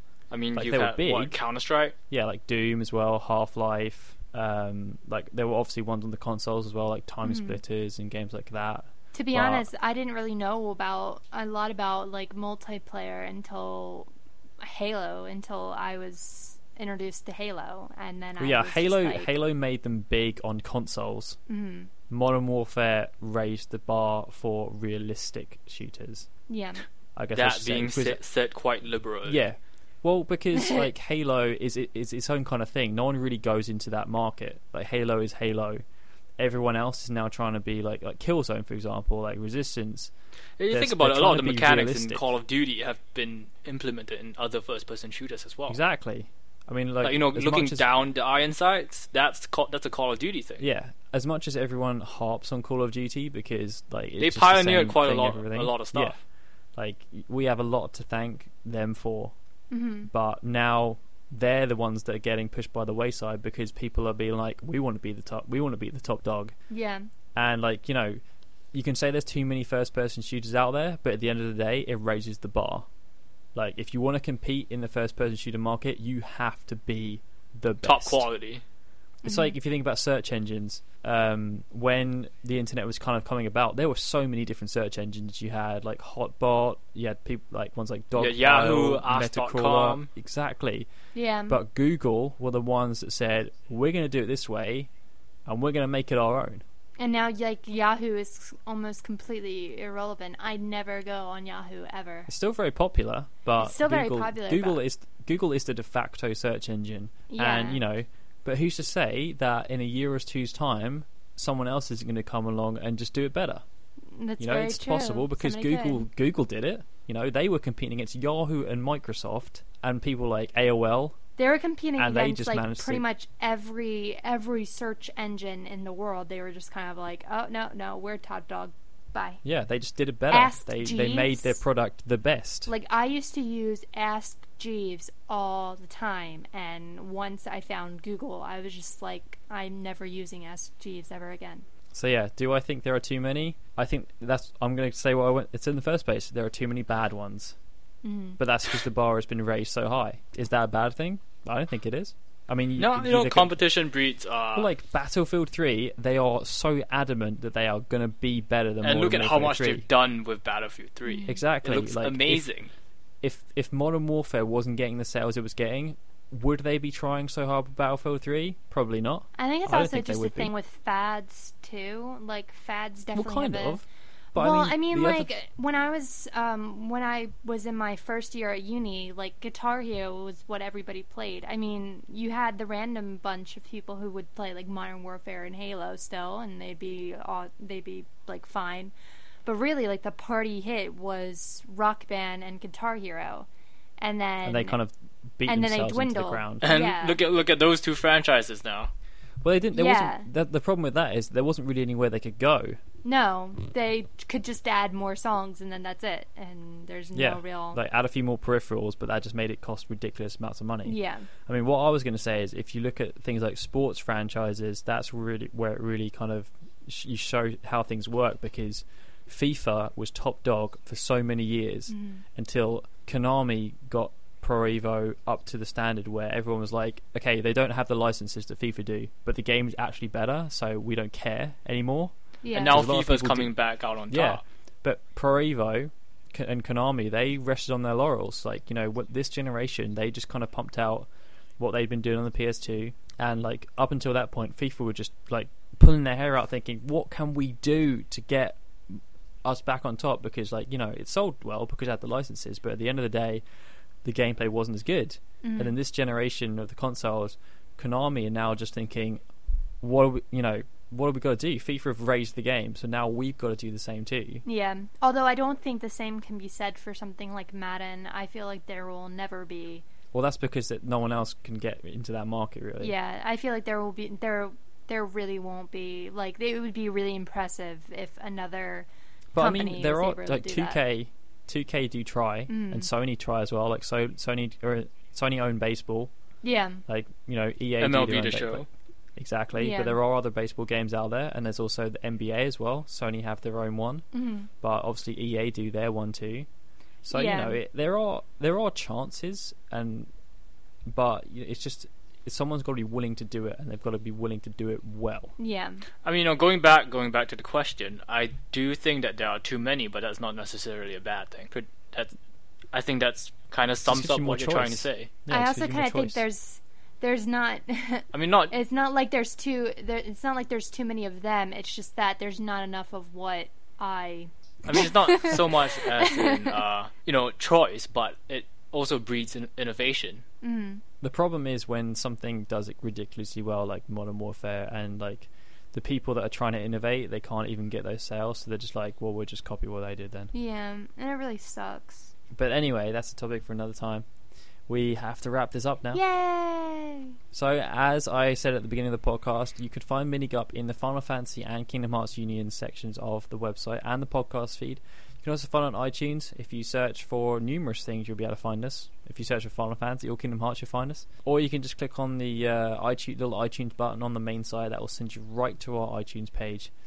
I mean, Like, you they were had what big. Counter Strike. yeah, like Doom as well, Half Life. Um, like there were obviously ones on the consoles as well, like Time Mm-hmm. Splitters and games like that. To be But- honest, I didn't really know about a lot about like multiplayer until Halo until I was introduced to Halo and then But I yeah, was just Halo. like- Mm-hmm. Halo made them big on consoles. Modern Warfare raised the bar for realistic shooters. Yeah. I guess I That should say, being because- said, said quite liberally. yeah. Well, because like Halo is is its own kind of thing. No one really goes into that market. Like Halo is Halo. Everyone else is now trying to be like like Killzone, for example, like Resistance. Yeah, you They're- think about they're it, a lot trying of the to be mechanics realistic. in Call of Duty have been implemented in other first-person shooters as well. Exactly. I mean, like, Oh. Like, you know, as looking much as- down the iron sights, that's ca- that's a Call of Duty thing. Yeah, as much as everyone harps on Call of Duty because like it's They just the same pioneered quite a thing, lot- everything. a lot of stuff. Yeah. Like we have a lot to thank them for, Mm-hmm. but now they're the ones that are getting pushed by the wayside because people are being like, we want to be the top, we want to be the top dog, Yeah. and like you know, you can say there's too many first-person shooters out there, but at the end of the day, it raises the bar. Like if you want to compete in the first-person shooter market, you have to be the best. Top quality. It's Mm-hmm. like if you think about search engines, um, when the internet was kind of coming about, there were so many different search engines. You had like Hotbot, you had people like ones like Dogpile, Yeah, Yahoo, Metacrawler, Ask.com. exactly. Yeah. But Google were the ones that said, "We're going to do it this way, and we're going to make it our own." and now like Yahoo is almost completely irrelevant. I never go on Yahoo ever. It's still very popular, but It's still very Google, popular, Google but- is Google is the de facto search engine, Yeah. and you know, but who's to say that in a year or two's time, someone else isn't going to come along and just do it better? That's you know, very it's true. possible because Somebody could. Google Google did it. You know, they were competing against Yahoo and Microsoft, and people like AOL. They were competing And they against just like managed pretty to- much every every search engine in the world. They were just kind of like, oh no, no, we're top dog. Bye. Yeah, they just did it better. Ask they they made Jeeves. their product the best. Like I used to use Ask Jeeves all the time, and once I found Google, I was just like, I'm never using Ask Jeeves ever again. So yeah, do I think there are too many? I think that's I'm going to say what I went. It's in the first place. There are too many bad ones, Mm-hmm. but that's because the bar has been raised so high. Is that a bad thing? I don't think it is. I mean, you, No, you know, look at- competition breeds. Uh, well, like Battlefield Three, they are so adamant that they are going to be better than. and look at Modern how Warfare much 3. they've done with Battlefield 3. Mm. It Exactly, looks like, if- amazing. if if Modern Warfare wasn't getting the sales it was getting, would they be trying so hard with Battlefield Three? Probably not. I think it's I don't also think they just a would be. thing with fads too. Like fads Well, definitely. kind have a- of. But well, I mean, the other- like when I was um, when I was in my first year at uni, like Guitar Hero was what everybody played. I mean, you had the random bunch of people who would play like Modern Warfare and Halo still, and they'd be all, they'd be like fine. But really, like the party hit was Rock Band and Guitar Hero, and then and they kind of beat and then they themselves into the dwindle. ground. And yeah. look at look at those two franchises now. Well, they didn't. There Yeah. wasn't. The, the problem with that is there wasn't really anywhere they could go. no, they could just add more songs, and then that's it. And there's no Yeah, real like add a few more peripherals, but that just made it cost ridiculous amounts of money. yeah. I mean, what I was going to say is, if you look at things like sports franchises, that's really where it really kind of sh- you show how things work because FIFA was top dog for so many Mm-hmm. years until Konami got Pro Evo up to the standard where everyone was like, okay, they don't have the licenses that FIFA do, but the game's actually better, so we don't care anymore. Yeah. And now There's a lot of FIFA's people coming do- back out on Yeah, top. but Pro Evo K- and Konami, they rested on their laurels. Like you know, what this generation, they just kind of pumped out what they'd been doing on the PS2, and like up until that point, FIFA were just like pulling their hair out, thinking, what can we do to get us back on top? Because like you know, it sold well because it had the licenses, but at the end of the day, the gameplay wasn't as good. And in this generation of the consoles, Konami are now just thinking, what are we, you know, what have we got to do? FIFA have raised the game, so now we've got to do the same too. Yeah. Although I don't think the same can be said for something like Madden. I feel like there will never be. Well, that's because that no one else can get into that market really. Yeah, I feel like there will be there there really won't be like it would be really impressive if another but I company mean, there was are able to like do Mm. two K, two K do try, and Sony try as well. Like so, Sony or Sony own baseball. that. Yeah. Like you know, EA do their MLB own the baseball. show. Exactly, Yeah. but there are other baseball games out there, and there's also the NBA as well. Sony have their own one, mm-hmm, but obviously EA do their one too. So Yeah. you know, it, there are there are chances, and but y- it's just someone's got to be willing to do it, and they've got to be willing to do it well. Yeah. I mean, you know, going back, going back to the question, I do think that there are too many, but that's not necessarily a bad thing. Could that's, I think that's kind of gives sums you up more what you're trying to choice. say. Yeah, I it just also gives you more kind of think choice. there's there's not I mean, not it's not like there's too there, it's not like there's too many of them. It's just that there's not enough of what I I mean, it's not so much as in, uh, you know choice, but it also breeds in- innovation. mm, the problem is when something does it ridiculously well, like Modern Warfare, and like the people that are trying to innovate, they can't even get those sales, so they're just like, well, we'll just copy what they did then. yeah, and it really sucks. But anyway, that's a topic for another time. We have to wrap this up now. Yay! So, as I said at the beginning of the podcast, you could find Minigup in the Final Fantasy and Kingdom Hearts Union sections of the website and the podcast feed. You can also find it on iTunes. If you search for numerous things, you'll be able to find us. If you search for Final Fantasy or Kingdom Hearts, you'll find us. Or you can just click on the uh, iTunes, little iTunes button on the main side. That will send you right to our iTunes page.